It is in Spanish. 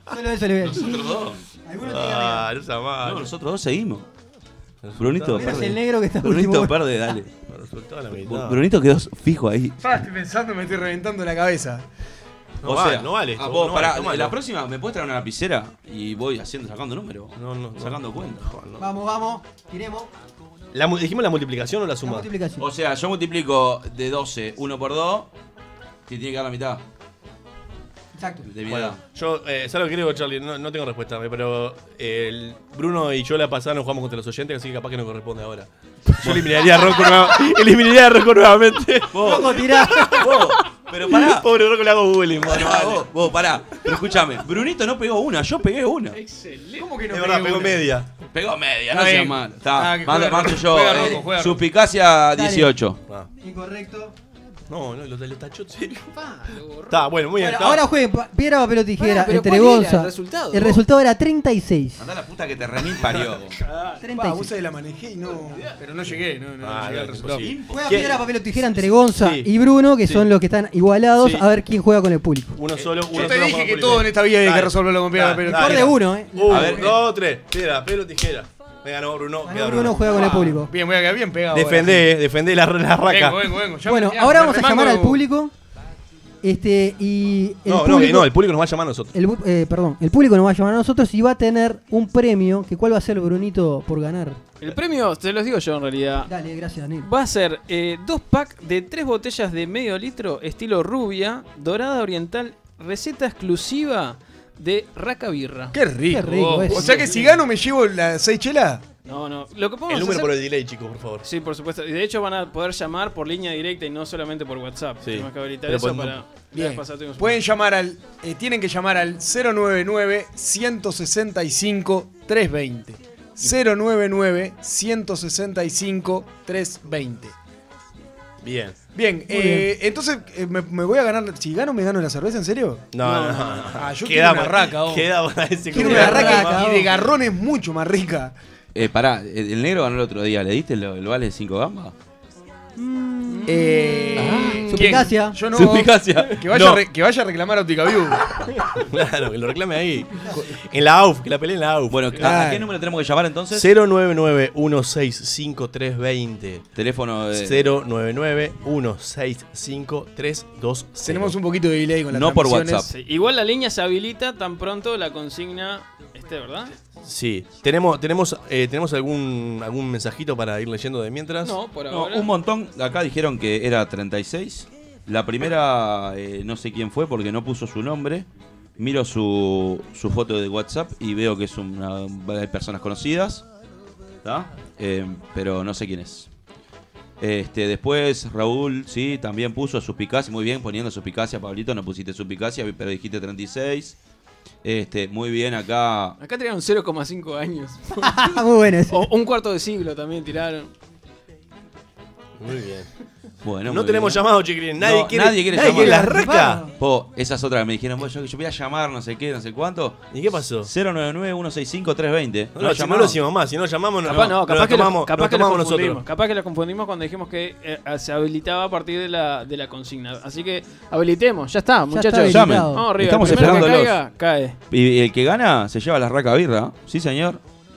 Solo eso le voy a decir. Alguno tiene que arriesgar. Ah, no sea malo. No, nosotros dos seguimos. Brunito, Menos perde. el negro que está Brunito, último. perde, dale. El resultado es la mitad. Brunito quedó fijo ahí. Ah, estoy pensando, me estoy reventando la cabeza. No vale, no vale esto, ah, vos, no pará, vale, tómalo. la próxima me puedes traer una lapicera y voy haciendo, sacando números. No, no, no. Sacando cuentas. Vamos, vamos. Tiremos. La mu- ¿Dijimos la multiplicación o la suma? Multiplicación. O sea, yo multiplico de 12, 1 por 2, te tiene que dar la mitad. Exacto. De Bueno, video. yo, eh, ¿sabes lo que creo, Charlie? No, no tengo respuesta, pero eh, el Bruno y yo la pasada nos jugamos contra los oyentes, así que capaz que no corresponde ahora. Yo eliminaría a Rocco, nueva- eliminaría a Rocco nuevamente. Rocco, tirá. Vos, pero pará. Pobre Rocco le hago bullying, Pará, vos, vos, pará. Pero escúchame, Brunito no pegó una, yo pegué una. ¿Cómo que no Es verdad, pegué pegó una? media. Pegó media, Está no sea bien. malo. Está, Ah, que mando, juega mando Rocco, yo. juega eh, Rocco, juega Rocco. Suspicacia Dale. Ah. 18. Incorrecto. No, no, lo, lo tachó en serio. Está, bueno, muy bien. Bueno, está. ahora jueguen pa- piedra, papel o tijera Pará, pero entre ¿cuál era el Gonza. resultado, Ah. El vos? resultado era 36. Andá la puta que te remil parió. vos. Pa, Ah, vos sabés, la manejé y no. Pero no llegué, no, no, Ah, llegué al no, resultado. imposible. Juega piedra, papel o tijera entre Gonza y Bruno, que Sí. son los que están igualados. Sí. A ver quién juega con el público. Uno solo, uno Yo te solo. dije Juan que Poli. todo en esta vida hay que Dale, resolverlo con piedra, dale, papel Uh, o dale. tijera. Por de uno, eh. Uno, A ver. dos, tres. Piedra, pelo, tijera. Me ganó Bruno. queda Bruno, juega Ah, con el público. Bien, voy a quedar bien pegado. Defendé, eh, defendé la, la raca. Vengo, vengo, vengo. Ya bueno, me- ahora me vamos a remando llamar al como- público. Este, y. el No, no, público- no, el público nos va a llamar a nosotros. El, bu- eh, perdón, el público nos va a llamar a nosotros y va a tener un premio. Que ¿Cuál va a ser el Brunito por ganar? El premio, te los digo yo en realidad. Dale, gracias, Nil. Va a ser eh, dos packs de tres botellas de medio litro, estilo rubia, dorada oriental, receta exclusiva de Raca Birra. Qué rico. o sea que si gano me llevo las seis chelas. No, no. Lo que podemos El número hacer- por el delay, chicos, por favor. Sí, por supuesto. Y de hecho van a poder llamar por línea directa y no solamente por WhatsApp. Sí. Tenemos que habilitar Pero eso podemos- para... Bien. para pasar- tenemos- Pueden llamar al. eh, tienen que llamar al 099 165 320. 099 165 320. Bien. Bien, eh, entonces eh, me, me voy a ganar. Si gano, me gano la cerveza, ¿en serio? No, no, no. Ah, yo Queda quiero una para- raca, vos. queda para ese Quiero comentario. una raca Raca, y de vos. garrón es mucho más rica. Eh, pará, el el negro ganó el otro día. ¿Le diste lo- el, vale de 5 gambas? Eh, Ah, ¿quién? suspicacia. Yo no. Suspicacia. Que vaya, No. a re- que vaya a reclamar a Óptica View. Claro, que lo reclame ahí. En la AUF, que la peleen en la AUF. Bueno, ¿a, a qué número tenemos que llamar entonces? 099-165-320. Teléfono de- 099-165-320. Tenemos un poquito de delay con las transmisiones. Sí, Igual la línea se habilita tan pronto la consigna esté, ¿verdad? Sí. ¿Tenemos, tenemos, eh, ¿tenemos algún, algún mensajito para ir leyendo de mientras? No, por No, ahora. un montón. Acá dijeron que era 36. La primera, eh, no sé quién fue porque no puso su nombre. Miro su, su foto de WhatsApp y veo que es una de personas conocidas. ¿Está? Eh, pero no sé quién es. Este, después Raúl, sí, también puso su picacia. Muy bien, poniendo su picacia, Pablito. No pusiste su picacia, pero dijiste 36. Este, muy bien, acá. Acá tiraron 0,5 años. Muy bueno ese. O un cuarto de siglo también tiraron. Muy bien. Bueno, No muy tenemos bien. llamado, chiquilín. Nadie No, quiere- nadie quiere nadie quiere llamar. la reca. Po, esas otras que me dijeron, vos, yo, yo voy a llamar, no sé qué, no sé cuánto. ¿Y qué pasó? 099-165-320. No, si no lo hicimos más. Si no llamamos, no, Capaz, no, no capaz, lo que, tomamos, lo, capaz lo que lo tomamos confundimos. nosotros. Capaz que lo confundimos cuando dijimos que eh, se habilitaba a partir de la, de la consigna. Así que habilitemos, ya está, muchachos. Llamen. Vamos arriba. Estamos el primero que esperándolos. caiga, cae. Y el que gana se lleva la raca birra. Sí, señor.